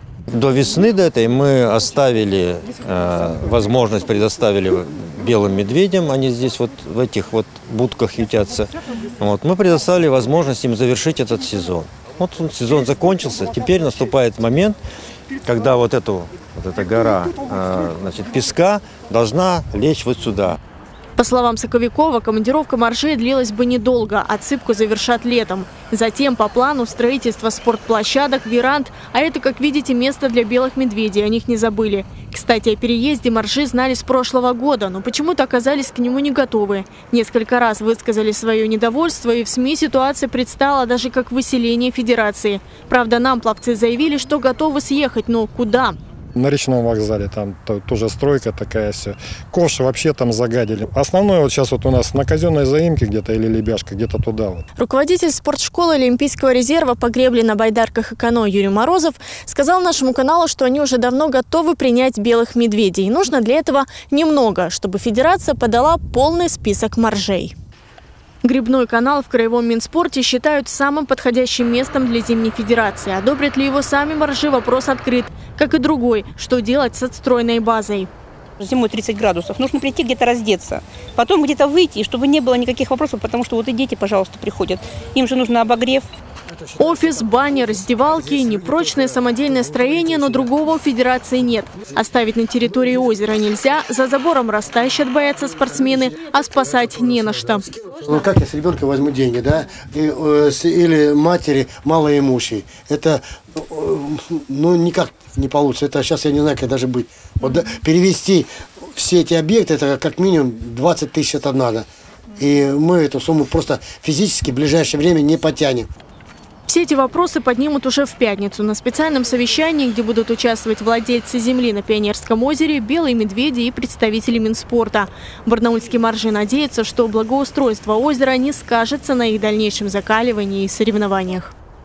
До весны до этой мы оставили э, возможность, предоставили белым медведям, они здесь вот в этих вот будках ютятся. Вот, мы предоставили возможность им завершить этот сезон. Вот он, сезон закончился, теперь наступает момент, когда вот эту вот эта гора э, значит, песка должна лечь вот сюда. По словам Соковикова, командировка маршей длилась бы недолго, отсыпку завершат летом. Затем по плану строительство спортплощадок, веранд, а это, как видите, место для белых медведей, о них не забыли. Кстати, о переезде марши знали с прошлого года, но почему-то оказались к нему не готовы. Несколько раз высказали свое недовольство, и в СМИ ситуация предстала даже как выселение федерации. Правда, нам пловцы заявили, что готовы съехать, но куда? На речном вокзале, там тоже стройка такая все. Ковши вообще там загадили. Основное вот сейчас вот у нас на казенной заимке где-то или Лебяшка, где-то туда вот. Руководитель спортшколы Олимпийского резерва по гребле на байдарках и кано Юрий Морозов сказал нашему каналу, что они уже давно готовы принять белых медведей. Нужно для этого немного, чтобы федерация подала полный список моржей. Грибной канал в Краевом Минспорте считают самым подходящим местом для Зимней Федерации. Одобрят ли его сами моржи, вопрос открыт. Как и другой, что делать с отстроенной базой. Зимой 30 градусов. Нужно прийти где-то раздеться. Потом где-то выйти, чтобы не было никаких вопросов, потому что вот и дети, пожалуйста, приходят. Им же нужно обогрев. Офис, баня, раздевалки, непрочное самодельное строение, но другого у федерации нет. Оставить на территории озера нельзя, за забором растащат, боятся спортсмены, а спасать не на что. Ну как я с ребенка возьму деньги, да? Э, или матери малоимущей. Это э, ну никак не получится. Это сейчас я не знаю, как даже быть. Вот, да, перевести все эти объекты, это как минимум 20 тысяч это надо. И мы эту сумму просто физически в ближайшее время не потянем. Все эти вопросы поднимут уже в пятницу на специальном совещании, где будут участвовать владельцы земли на Пионерском озере, белые медведи и представители Минспорта. Барнаульские маржи надеются, что благоустройство озера не скажется на их дальнейшем закаливании и соревнованиях.